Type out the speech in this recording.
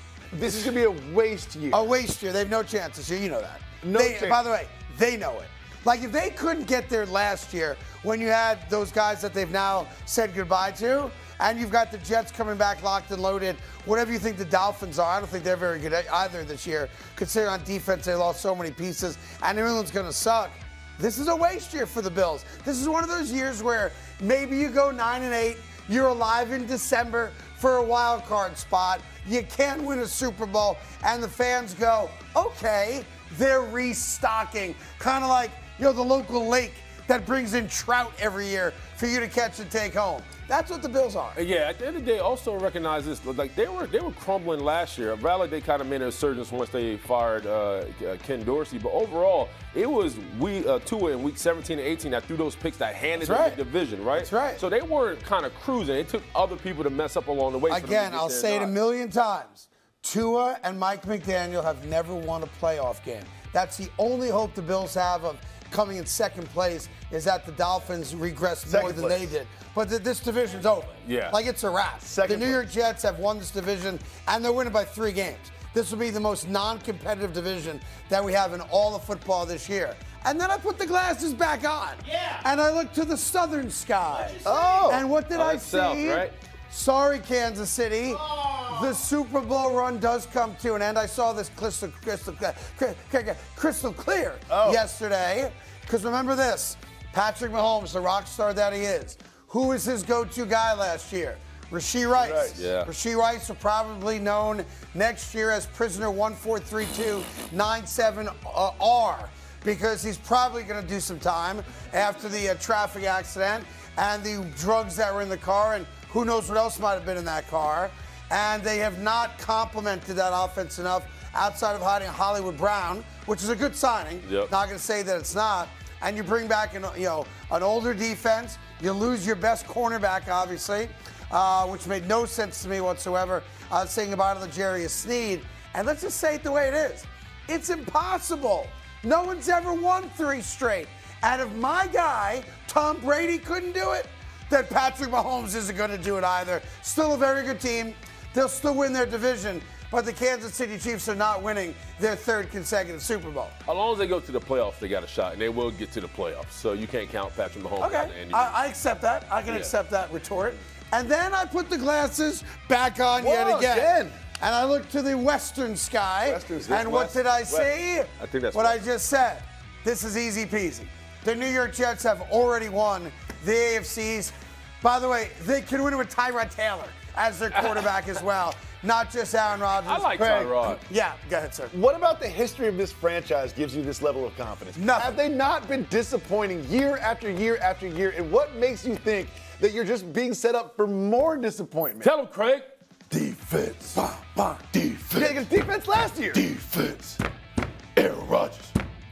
this is going to be a waste year. A waste year. They have no chance this year. You know that. No They- chance. By the way, they know it. Like if they couldn't get there last year when you had those guys that they've now said goodbye to, and you've got the Jets coming back locked and loaded, whatever you think the Dolphins are, I don't think they're very good either this year. Considering on defense they lost so many pieces, and New England's going to suck. This is a waste year for the Bills. This is one of those years where maybe you go nine and eight, you're alive in December for a wild card spot. You can win a Super Bowl, and the fans go, okay, they're restocking. Kind of like, you know, the local lake that brings in trout every year for you to catch and take home. That's what the Bills are. Yeah, at the end of the day, also recognize this. Like they were, they were crumbling last year. Valley, they kind of made a resurgence once they fired uh, uh, Ken Dorsey. But overall, it was we uh, Tua in week 17 and 18 that threw those picks that handed That's them right. the division, right? That's right. So they weren't kind of cruising. It took other people to mess up along the way. for them to Again, I'll say it a million times. Tua and Mike McDaniel have never won a playoff game. That's the only hope the Bills have of coming in second place is that the Dolphins regress more than place. they did. But th- this division's over. Yeah. Like it's a wrap. Second the New place. York Jets have won this division and they're winning by three games. This will be the most non-competitive division that we have in all of football this year. And then I put the glasses back on. Yeah. And I looked to the southern sky. Oh. And what did Oh, I see? south, right? Sorry, Kansas City. Oh. The Super Bowl run does come to an end. I saw this crystal, crystal, crystal, crystal clear Oh. yesterday. Because remember this Patrick Mahomes, the rock star that he is, who was his go to guy last year? Rashee Rice. Rice. Yeah. Rashee Rice will probably known next year as prisoner 143297R because he's probably going to do some time after the uh, traffic accident and the drugs that were in the car and who knows what else might have been in that car. And they have not complimented that offense enough outside of hiding Hollywood Brown, which is a good signing. Yep. Not going to say that it's not. And you bring back an you know an older defense. You lose your best cornerback, obviously, uh, which made no sense to me whatsoever. Uh, saying about the Jerry Sneed, and let's just say it the way it is. It's impossible. No one's ever won three straight. And if my guy Tom Brady couldn't do it, then Patrick Mahomes isn't going to do it either. Still a very good team. They'll still win their division, but the Kansas City Chiefs are not winning their third consecutive Super Bowl. As long as they go to the playoffs, they got a shot, and they will get to the playoffs. So you can't count Patrick Mahomes Okay. I, I accept that. I can Yeah. accept that retort. And then I put the glasses back on Whoa, yet again. again. And I looked to the western sky. Western and what West, did I west. see? I think that's what west. I just said. This is easy peasy. The New York Jets have already won the AFCs. By the way, they can win it with Tyrod Taylor as their quarterback as well, not just Aaron Rodgers. I like Craig. Tyrod. Yeah, go ahead, sir. What about the history of this franchise gives you this level of confidence? Nothing. Have they not been disappointing year after year after year? And what makes you think that you're just being set up for more disappointment? Tell them, Craig. defense. Bah, bah, defense. Yeah, defense last year. Defense. Aaron Rodgers.